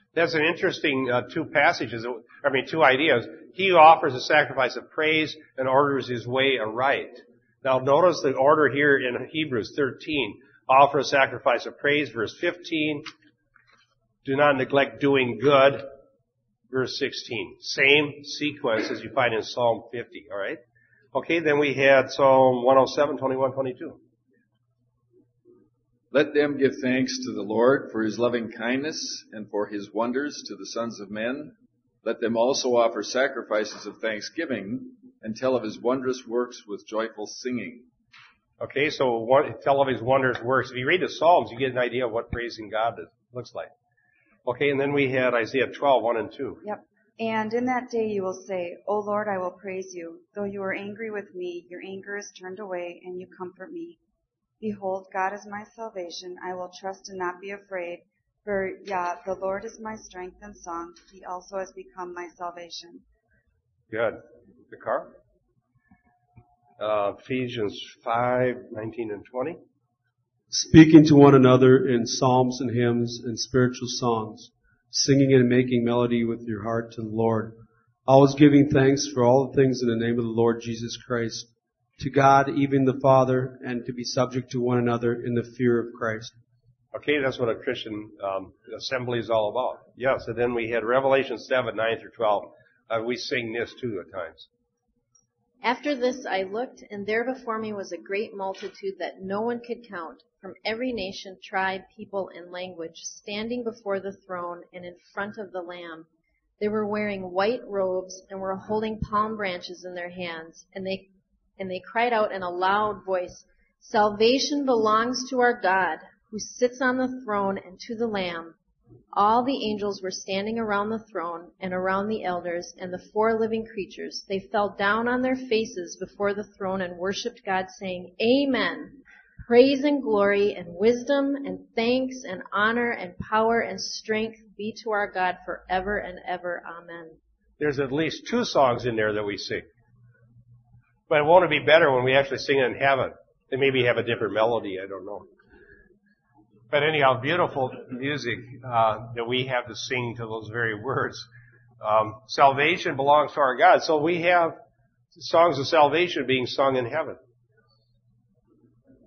That's an interesting uh, two passages. I mean, two ideas. He offers a sacrifice of praise and orders his way aright. Now, notice the order here in Hebrews 13. Offer a sacrifice of praise, verse 15. Do not neglect doing good, verse 16. Same sequence as you find in Psalm 50, alright? Okay, then we had Psalm 107, 21, 22. Let them give thanks to the Lord for his loving kindness and for his wonders to the sons of men. Let them also offer sacrifices of thanksgiving and tell of his wondrous works with joyful singing. Okay, so one, tell of his wondrous works. If you read the Psalms, you get an idea of what praising God looks like. Okay, and then we had Isaiah 12, 1 and 2. Yep. And in that day you will say, O Lord, I will praise you. Though you are angry with me, your anger is turned away and you comfort me. Behold, God is my salvation. I will trust and not be afraid. For, yeah, the Lord is my strength and song. He also has become my salvation. Good. The car? Uh, Ephesians 5, 19 and 20. Speaking to one another in psalms and hymns and spiritual songs, singing and making melody with your heart to the Lord, always giving thanks for all the things in the name of the Lord Jesus Christ, to God, even the Father, and to be subject to one another in the fear of Christ. Okay, that's what a Christian um, assembly is all about. Yes, and then we had Revelation 7, 9 through 12. Uh, we sing this too at times. After this I looked, and there before me was a great multitude that no one could count, from every nation, tribe, people, and language, standing before the throne and in front of the Lamb. They were wearing white robes and were holding palm branches in their hands, and they and they cried out in a loud voice, Salvation belongs to our God, who sits on the throne and to the Lamb. All the angels were standing around the throne and around the elders and the four living creatures. They fell down on their faces before the throne and worshiped God saying, Amen. Praise and glory and wisdom and thanks and honor and power and strength be to our God forever and ever. Amen. There's at least two songs in there that we sing. But won't it be better when we actually sing it in heaven? They maybe have a different melody, I don't know. But anyhow, beautiful music uh, that we have to sing to those very words. Um, salvation belongs to our God. So we have songs of salvation being sung in heaven.